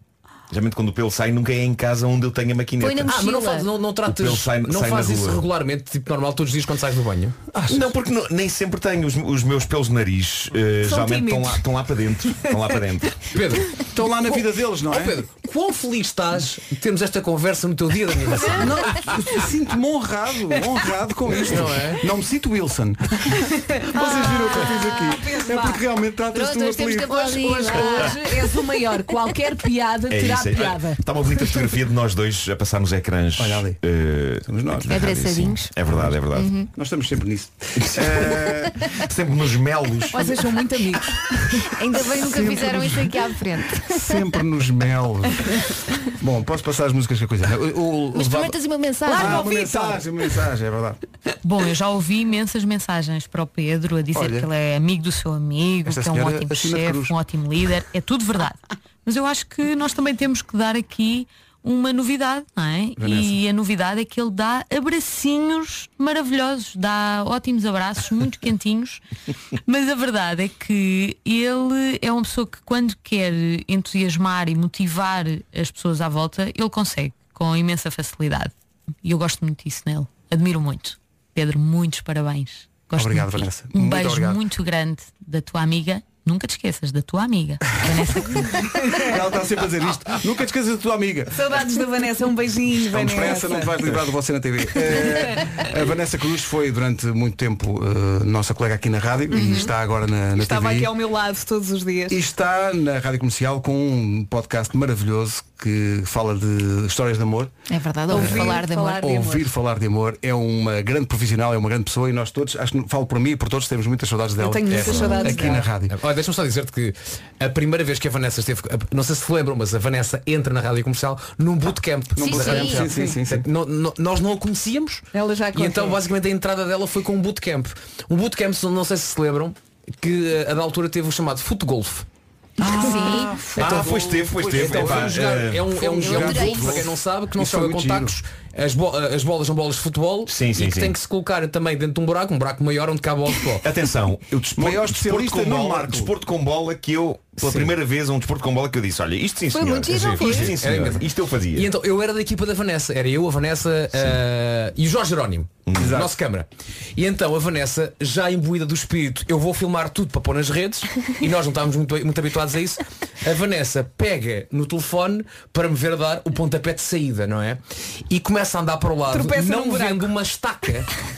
geralmente quando o pelo sai, nunca é em casa onde eu tenho a maquineta. Põe na Ah, mas não, faz, não, não O pelo tratas, sai- não sai faz na isso rua. regularmente, tipo normal, todos os dias quando sais do banho. Não, porque não- nem sempre tenho os, os meus pelos de nariz. eh, São geralmente estão tímidos. lá, estão lá para dentro. Estão lá para dentro. Pedro, Estão lá na vida deles, não oh, é? Pedro, quão feliz estás de termos esta conversa no teu dia de aniversário? Não, eu sinto-me honrado, honrado com isto. Não é? Não me sinto Wilson. Vocês viram o que eu fiz aqui? É porque realmente tratas-te Pronto, de um hoje temos que apelido. aplaudir. Ah, Hoje, vá. hoje és o maior. Qualquer piada É terá isso aí. piada. Está uma bonita fotografia de nós dois a passar nos ecrãs. eh, Olha ali. Somos nós. Abraçadinhos. É verdade, é verdade. Uhum. Nós estamos sempre nisso. Eh, Sempre nos oh. melos. Vocês são muito amigos. Ainda bem nunca fizeram isto aqui à frente. Sempre nos melos. Bom, posso passar as músicas que a coisa. O, o, Mas levava- também tens uma mensagem. Ah, uma mensagem, uma mensagem, é verdade. Bom, eu já ouvi imensas mensagens para o Pedro a dizer Olha. que ele é amigo do seu amigo, Esta que é um senhora ótimo assina cruz. chefe, um ótimo líder. É tudo verdade. Mas eu acho que nós também temos que dar aqui uma novidade, não é? Vanessa. E a novidade é que ele dá abracinhos maravilhosos, dá ótimos abraços, muito quentinhos. Mas a verdade é que ele é uma pessoa que quando quer entusiasmar e motivar as pessoas à volta, ele consegue com imensa facilidade. E eu gosto muito disso nele. Admiro muito. Pedro, muitos parabéns. Gosto Obrigado, muito de ti. Vanessa. Um Muito beijo obrigado. muito grande da tua amiga. Nunca te esqueças da tua amiga. Vanessa Cruz. Ela está sempre a dizer isto. Nunca te esqueças da tua amiga. Saudades da Vanessa, um beijinho, Não Vanessa. depressa, não te vais livrar de você na TV. Eh, a Vanessa Cruz foi durante muito tempo eh, nossa colega aqui na rádio e está agora na, na Estava TV. aqui um ao meu lado todos os dias. E está na Rádio Comercial com um podcast maravilhoso que fala de histórias de amor. É verdade, ouvi Eh, falar de amor. Ouvir falar de amor é uma grande profissional, é uma grande pessoa e nós todos, acho que falo por mim e por todos, temos muitas saudades dela. É verdade. Aqui na rádio. Olha, deixa-me só dizer-te que a primeira vez que a Vanessa esteve, não sei se se lembram, mas a Vanessa entra na rádio comercial num bootcamp. Num Sim, bootcamp. sim. Sim, sim, sim, sim. No- no- nós não a conhecíamos. Ela já E contou. então basicamente a entrada dela foi com um bootcamp. Um bootcamp, se- não sei se se lembram, que eh, a da altura teve o chamado futgolf. Sim. Ah, pois teve, pois teve. Então, Epá, vamos jogar. eh, É um, é um eu jogo adorei para quem isso. não sabe, que não Isso se joga foi com muito giro. tacos. As, bo- eh, as bolas são bolas de futebol Sim, sim, e que sim. tem que se colocar também dentro de um buraco, um buraco maior onde cabe a bola de futebol. Atenção, o desporto, Maior desporto especialista com no bola, Marco. desporto com bola que eu, pela Sim. primeira vez, um desporto com bola que eu disse, olha, isto sim Foi senhor, muito giro, isto, foi. sim Era senhor, engraçado. isto eu fazia. E então eu era da equipa da Vanessa, era eu, a Vanessa eh, e o Jorge Jerónimo, Hum. o nosso câmara. E então a Vanessa, já imbuída do espírito, eu vou filmar tudo para pôr nas redes e nós não estávamos muito, muito habituados a isso. A Vanessa pega no telefone para me ver dar o pontapé de saída, não é? E começa a andar para o lado, Tropeça não num buraco. vendo uma estaca